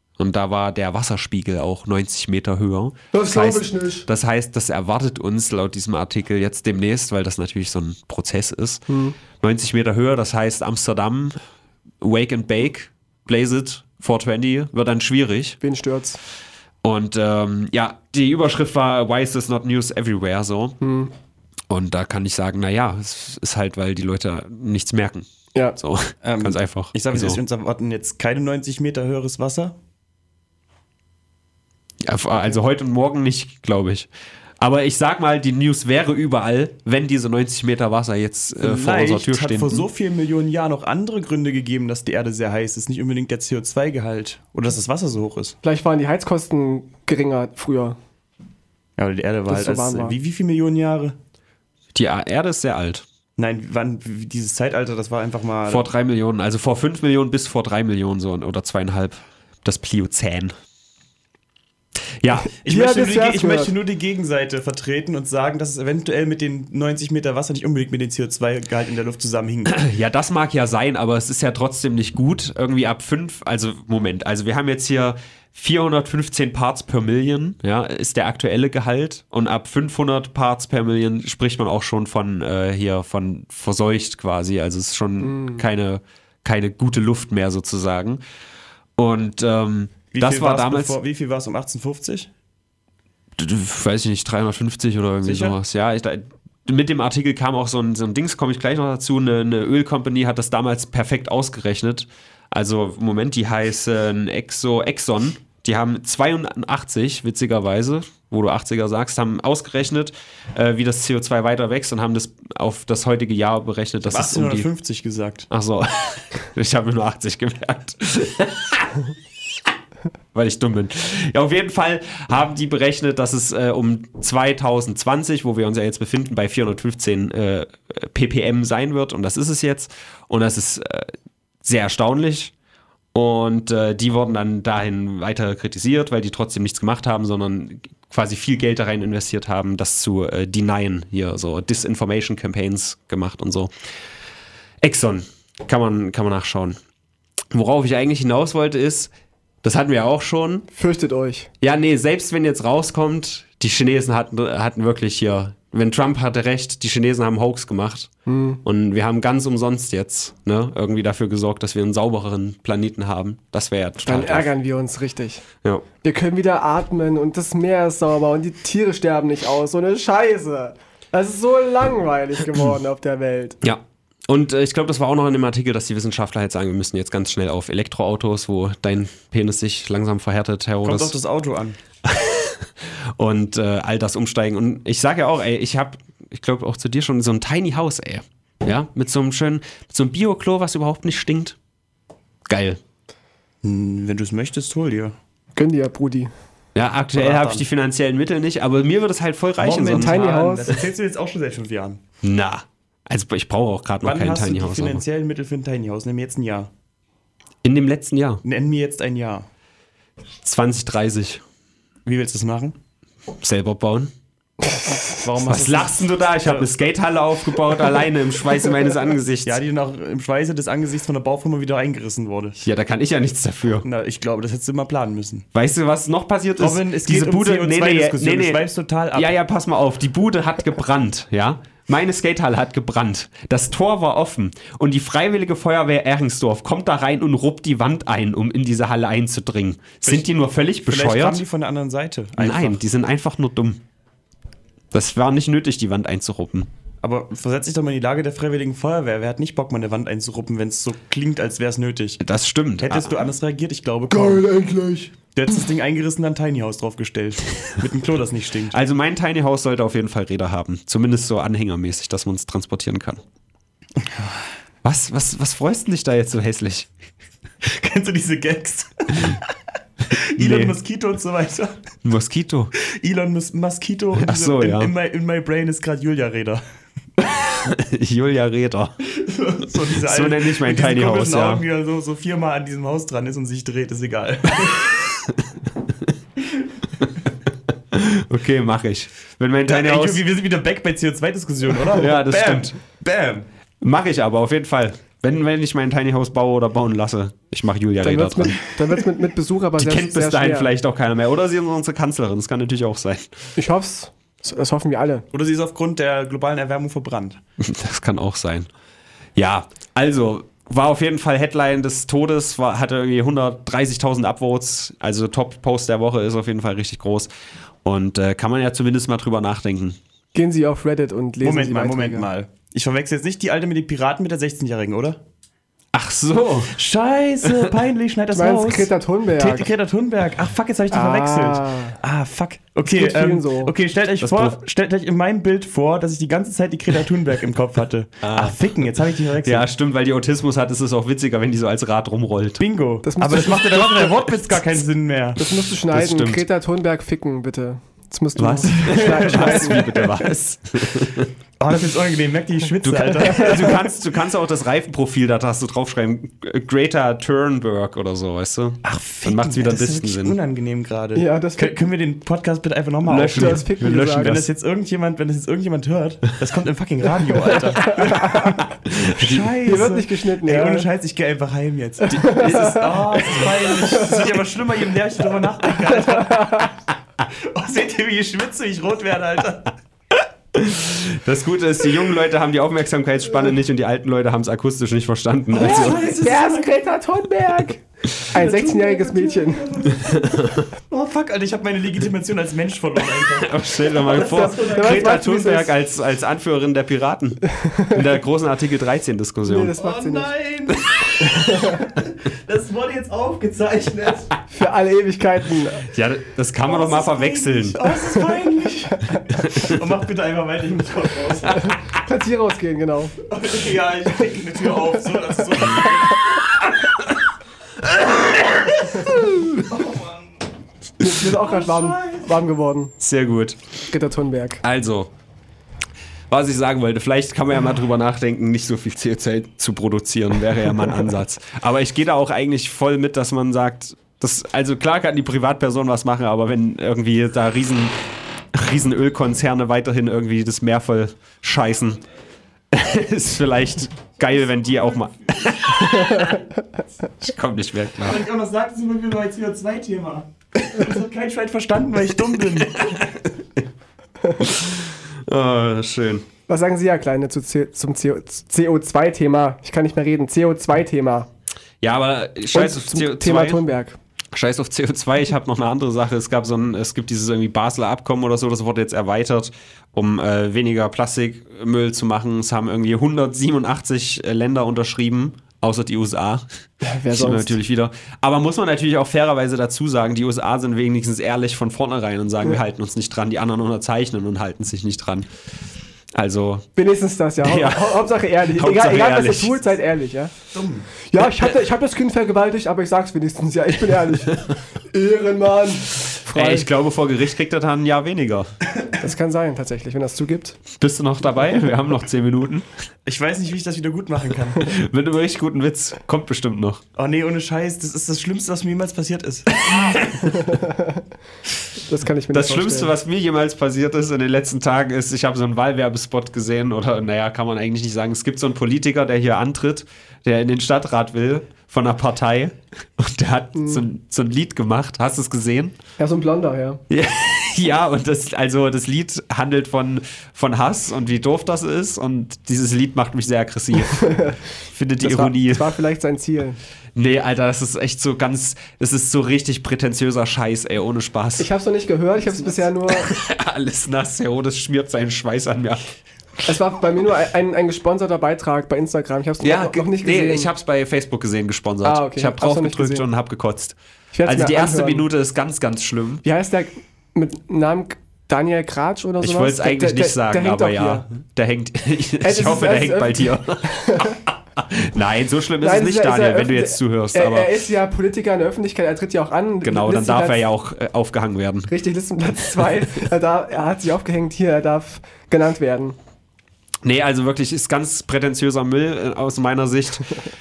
Und da war der Wasserspiegel auch 90 Meter höher. Das glaub ich heißt, nicht. Das heißt, das erwartet uns laut diesem Artikel jetzt demnächst, weil das natürlich so ein Prozess ist. Hm. 90 Meter höher, das heißt Amsterdam, Wake and Bake, Blaze It, 420, wird dann schwierig. Wen stört's? Und ähm, ja, die Überschrift war Why is this not news everywhere so. Hm. Und da kann ich sagen, naja, es ist halt, weil die Leute nichts merken. Ja. So, Ähm, ganz einfach. Also, Ich sage, so. uns erwarten jetzt keine 90 Meter höheres Wasser. Ja, Also heute und morgen nicht, glaube ich. Aber ich sag mal, die News wäre überall, wenn diese 90 Meter Wasser jetzt äh, vor unserer Tür hat stehen. vor so vielen Millionen Jahren noch andere Gründe gegeben, dass die Erde sehr heiß ist. Nicht unbedingt der CO2-Gehalt oder dass das Wasser so hoch ist. Vielleicht waren die Heizkosten geringer früher. Ja, aber die Erde war halt Dass es so als, warm war. wie, wie viele Millionen Jahre? die A- Erde ist sehr alt. Nein, wann wie- dieses Zeitalter, das war einfach mal Vor drei Millionen, also vor fünf Millionen bis vor drei Millionen so oder zweieinhalb. Das Pliozän. Ja, Ich, Ja, möchte, nur das die, Ge- wär's ich mir. möchte nur die Gegenseite vertreten und sagen, dass es eventuell mit den 90 Meter Wasser nicht unbedingt mit dem CO2-Gehalt in der Luft zusammenhing. Ja, das mag ja sein, aber es ist ja trotzdem nicht gut. Irgendwie ab 5, also Moment, also wir haben jetzt hier 415 Parts per Million, ja, ist der aktuelle Gehalt. Und ab 500 Parts per Million spricht man auch schon von äh, hier, von verseucht quasi. Also es ist schon Mhm. keine, keine gute Luft mehr sozusagen. Und ähm, Wie das viel war war's damals, Bevor, wie viel war es um 1850? d- d- weiß ich nicht, 350 oder irgendwie Sicher? sowas. Ja, ich, da, mit dem Artikel kam auch so ein, so ein Dings, komme ich gleich noch dazu. Eine, eine Ölcompany hat das damals perfekt ausgerechnet. Also im Moment, die heißen Exo, Exxon. Die haben 82, witzigerweise, wo du 80er sagst, haben ausgerechnet, äh, wie das CO2 weiter wächst und haben das auf das heutige Jahr berechnet. Das ist um die 1850 gesagt. Ach so, ich habe mir nur 80 gemerkt. Weil ich dumm bin. Ja, auf jeden Fall haben die berechnet, dass es äh, um 2020, wo wir uns ja jetzt befinden, bei 415 äh, ppm sein wird. Und das ist es jetzt. Und das ist äh, sehr erstaunlich. Und äh, die wurden dann dahin weiter kritisiert, weil die trotzdem nichts gemacht haben, sondern quasi viel Geld da rein investiert haben, das zu äh, denyen hier, so Disinformation Campaigns gemacht und so. Exxon, kann man, kann man nachschauen. Worauf ich eigentlich hinaus wollte ist, das hatten wir auch schon. Fürchtet euch. Ja, nee, selbst wenn jetzt rauskommt, die Chinesen hatten, hatten wirklich hier, wenn Trump hatte recht, die Chinesen haben Hoax gemacht. Und wir haben ganz umsonst jetzt ne, irgendwie dafür gesorgt, dass wir einen saubereren Planeten haben. Das wäre ja total. Dann ärgern wir uns richtig. Ja. Wir können wieder atmen und das Meer ist sauber und die Tiere sterben nicht aus. So eine Scheiße. Das ist so langweilig geworden auf der Welt. Ja. Und äh, ich glaube, das war auch noch in dem Artikel, dass die Wissenschaftler halt sagen, wir müssen jetzt ganz schnell auf Elektroautos, wo dein Penis sich langsam verhärtet, Herr Kommt Rhodes. auf das Auto an. und äh, all das umsteigen. Und ich sage ja auch, ey, ich habe, ich glaube auch zu dir schon so ein Tiny House, ey. Ja, mit so einem schönen, mit so einem Bio-Klo, was überhaupt nicht stinkt. Geil. Hm, Wenn du es möchtest, hol dir. Gönn dir, Brudi. Ja, aktuell Berater. habe ich die finanziellen Mittel nicht, aber mir würde es halt voll reichen. Moment, So Tiny ein- House. Das erzählst du jetzt auch schon seit fünf Jahren. Na, also ich brauche auch gerade noch Wann kein hast Tiny du die House. aber- finanziellen Mittel für ein Tiny House? Nimm mir jetzt ein Jahr. In dem letzten Jahr, Nenn mir jetzt ein Jahr. 2030, Wie willst du das machen? selber bauen. Warum Was hast du lachst denn du da? Ich habe eine Skatehalle aufgebaut, alleine im Schweiße meines Angesichts. Ja, die nach, im Schweiße des Angesichts von der Baufirma wieder eingerissen wurde. ja, da kann ich ja nichts dafür. Na, ich glaube, das hättest du mal planen müssen. Weißt du, was noch passiert ist? Robin, es geht um CO2-Diskussion. Du schweifst total ab. Ja, ja, pass mal auf. Die Bude hat gebrannt, ja? Meine Skatehalle hat gebrannt. Das Tor war offen. Und die Freiwillige Feuerwehr Eringsdorf kommt da rein und ruppt die Wand ein, um in diese Halle einzudringen. Sind die nur völlig Vielleicht kamen bescheuert? die von der anderen Seite. einfach. Nein, die sind einfach nur dumm. Das war nicht nötig, die Wand einzuruppen. Aber versetz dich doch mal in die Lage der Freiwilligen Feuerwehr. Wer hat nicht Bock, mal eine Wand einzuruppen, wenn es so klingt, als wäre es nötig? Das stimmt. Ah, Hättest du anders reagiert, ich glaube. kaum. Geil, endlich. Du hättest das Ding eingerissen, dann Tiny House draufgestellt. Mit einem Klo, das nicht stinkt. Also mein Tiny House sollte auf jeden Fall Räder haben. Zumindest so anhängermäßig, dass man es transportieren kann. Was, was, was freust du dich da jetzt so hässlich? Kennst du diese Gags? Elon Nee. Mosquito und so weiter. Ein Moskito. Elon Mus Mosquito. und Ach diese- so, in, ja. In my, in my brain ist gerade Julia Räder. Julia Räder. So, diese So nenne ich mein mit diesen Tiny komischen House, ja. Augen, die er so, so viermal an diesem Haus dran ist und sich dreht, ist egal. Okay, mache ich. Wenn mein Tiny Ey, House. Jubi, wir sind wieder back bei CO2-Diskussion, oder? Ja, das Bam. stimmt. Bam. Mache ich aber, auf jeden Fall. Wenn, wenn ich mein Tiny House baue oder bauen lasse, ich mache Julia Dann Räder wird es mit, dran. dann wird's mit, mit Besuch aber Die sehr, kennt bis sehr dahin schwer. vielleicht auch keiner mehr. Oder sie ist unsere Kanzlerin, das kann natürlich auch sein. Ich hoffe es. Das hoffen wir alle. Oder sie ist aufgrund der globalen Erwärmung verbrannt. Das kann auch sein. Ja, also war auf jeden Fall Headline des Todes, war, hatte irgendwie 130.000 Upvotes, also Top-Post der Woche ist auf jeden Fall richtig groß. Und äh, kann man ja zumindest mal drüber nachdenken. Gehen Sie auf Reddit und lesen Moment Sie mal, Beiträge. Moment mal. Ich verwechsel jetzt nicht die Alte mit den Piraten mit der 16-Jährigen, oder? Ach so. Scheiße, peinlich, schneid das Du meinst Greta Thunberg. Tete Greta Thunberg. Ach fuck, jetzt habe ich die Ah. verwechselt. Ah fuck. Okay, geht vielen ähm, so. okay stellt, euch Das vor, Prof- stellt euch in meinem Bild vor, dass ich die ganze Zeit die Greta Thunberg im Kopf hatte. Ah. Ach ficken, jetzt habe ich die verwechselt. Ja, stimmt, weil die Autismus hat, ist es auch witziger, wenn die so als Rad rumrollt. Bingo. Das musst Aber du- das macht ja dann macht der Wortwitz gar keinen Sinn mehr. Das musst du schneiden. stimmt. Greta Thunberg ficken, bitte. Das musst du Was? schneiden. Was? Wie bitte was? Oh, das ist jetzt unangenehm. Merkt ihr, ich schwitze, Du, Alter. kannst, du, kannst, du kannst auch das Reifenprofil, da hast du draufschreiben, Greater Turnberg oder so, weißt du? Ach, Dann macht's wieder das ist ein bisschen wirklich Sinn. unangenehm gerade. Ja, das- Kön können wir den Podcast bitte einfach nochmal Löschen. aufnehmen? das Ficken Wir löschen gesagt. Wenn das jetzt irgendjemand, wenn das jetzt irgendjemand hört, das kommt im fucking Radio, Alter. Scheiße. Hier wird nicht geschnitten, Ey, ja. ohne Scheiß, ich gehe einfach heim jetzt. Die, das ist, oh, das ist peinlich. Das wird aber schlimmer, je mehr ich darüber nachdenke, Alter. Oh, seht ihr, wie ich schwitze, wie ich rot werde, Alter. Das Gute ist, die jungen Leute haben die Aufmerksamkeitsspanne nicht und die alten Leute haben es akustisch nicht verstanden. Also, Wer ist Greta Thunberg? Ein 16-jähriges Mädchen. Oh, fuck, Alter, ich habe meine Legitimation als Mensch verloren, Alter. Aber stell dir mal vor, das- das- Greta das- das- Thunberg als, als Anführerin der Piraten in der großen Artikel 13-Diskussion. Nee, das macht oh sie nicht. nein! Das wurde jetzt aufgezeichnet. Für alle Ewigkeiten. ja, das kann man doch mal verwechseln. Oh, das ist peinlich. Und mach bitte einfach weiter, ich muss kurz raus. Kannst hier rausgehen, genau. Ja, ich krieg eine Tür auf, so, das ist so. Mir mir ist auch gerade warm, warm geworden. Sehr gut. Greta Thunberg. Also, was ich sagen wollte, vielleicht kann man ja mal drüber nachdenken, nicht so viel CO2 zu produzieren, wäre ja mal ein Ansatz. Aber ich gehe da auch eigentlich voll mit, dass man sagt, das, also klar kann die Privatperson was machen, aber wenn irgendwie da riesen, riesen Ölkonzerne weiterhin irgendwie das Meer voll scheißen, ist vielleicht geil, wenn die auch mal... ich komme nicht mehr klar. Wenn ich auch noch sage, sind wir wieder bei CO2-Thema. Das hat kein Schwein verstanden, weil ich dumm bin. Oh, schön. Was sagen Sie ja, Kleine, zu C zum CO CO2-Thema? Ich kann nicht mehr reden. CO2-Thema. Ja, aber Und scheiß auf zum CO2. Thema Thunberg. Scheiß auf CO2, ich habe noch eine andere Sache. Es gab so ein, es gibt dieses irgendwie Basler Abkommen oder so, das wurde jetzt erweitert, um äh, weniger Plastikmüll zu machen. Es haben irgendwie 187 Länder unterschrieben, außer die USA. wer Sieht man sonst? natürlich wieder. Aber muss man natürlich auch fairerweise dazu sagen, die USA sind wenigstens ehrlich von vornherein und sagen, wir halten uns nicht dran, die anderen unterzeichnen und halten sich nicht dran. Also, Wenigstens das, ja. Hau- Ja. Hau- Hauptsache ehrlich. Hauptsache egal, egal was ehrlich. ihr tut, seid ehrlich, ja. Ja, ich habe ich hab das Kind vergewaltigt, aber ich sag's wenigstens, ja. Ich bin ehrlich. Ehrenmann. Frei. ey, äh, ich glaube, vor Gericht kriegt er dann ein Jahr weniger. das kann sein, tatsächlich, wenn das zugibt. Bist du noch dabei? Wir haben noch 10 Minuten. Ich weiß nicht, wie ich das wieder gut machen kann. Mit einem richtig guten Witz. Kommt bestimmt noch. Oh nee, ohne Scheiß, das ist das Schlimmste, was mir jemals passiert ist. Das kann ich mir Das nicht Schlimmste, was mir jemals passiert ist in den letzten Tagen, ist, ich habe so einen Wahlwerbespot gesehen oder, naja, kann man eigentlich nicht sagen. Es gibt so einen Politiker, der hier antritt, der in den Stadtrat will von einer Partei und der hat Mhm. so, ein, so ein Lied gemacht. Hast du es gesehen? Ja, so ein Blonder, ja. Ja, ja und das, also das Lied handelt von, von Hass und wie doof das ist und dieses Lied macht mich sehr aggressiv. Finde die Das war, Ironie. das war vielleicht sein Ziel. nee, Alter, das ist echt so ganz, das ist so richtig prätentiöser Scheiß, ey, ohne Spaß. Ich hab's noch nicht gehört, ich hab's bisher nur. Alles nass, ja, oh, das schmiert seinen Schweiß an mir ab. Es war bei mir nur ein, ein, ein gesponserter Beitrag bei Instagram. Ich hab's Ja, noch, noch nicht nee, gesehen. ich hab's bei Facebook gesehen, gesponsert. Ah, okay. Ich habe Hab's noch drauf nicht gedrückt gesehen. und hab gekotzt. Ich werd's Also mir die erste anhören. Minute ist ganz, ganz schlimm. Wie heißt der mit Namen Daniel Kratsch oder sowas? Ich wollte es Der- der- eigentlich nicht der- der sagen, hängt aber doch ja, hier. der hängt. Ich, das ist hoffe, der alles hängt bald hier. Nein, so schlimm ist Nein, es nicht, ist ja- ist ja Daniel, wenn du öffentlich- jetzt zuhörst. Er, aber er ist ja Politiker in der Öffentlichkeit, er tritt ja auch an. genau, dann darf Listenplatz- er ja auch äh, aufgehangen werden. Richtig, Listenplatz 2. er, darf- er hat sich aufgehängt hier, er darf genannt werden. Nee, also wirklich ist ganz prätentiöser Müll äh, aus meiner Sicht.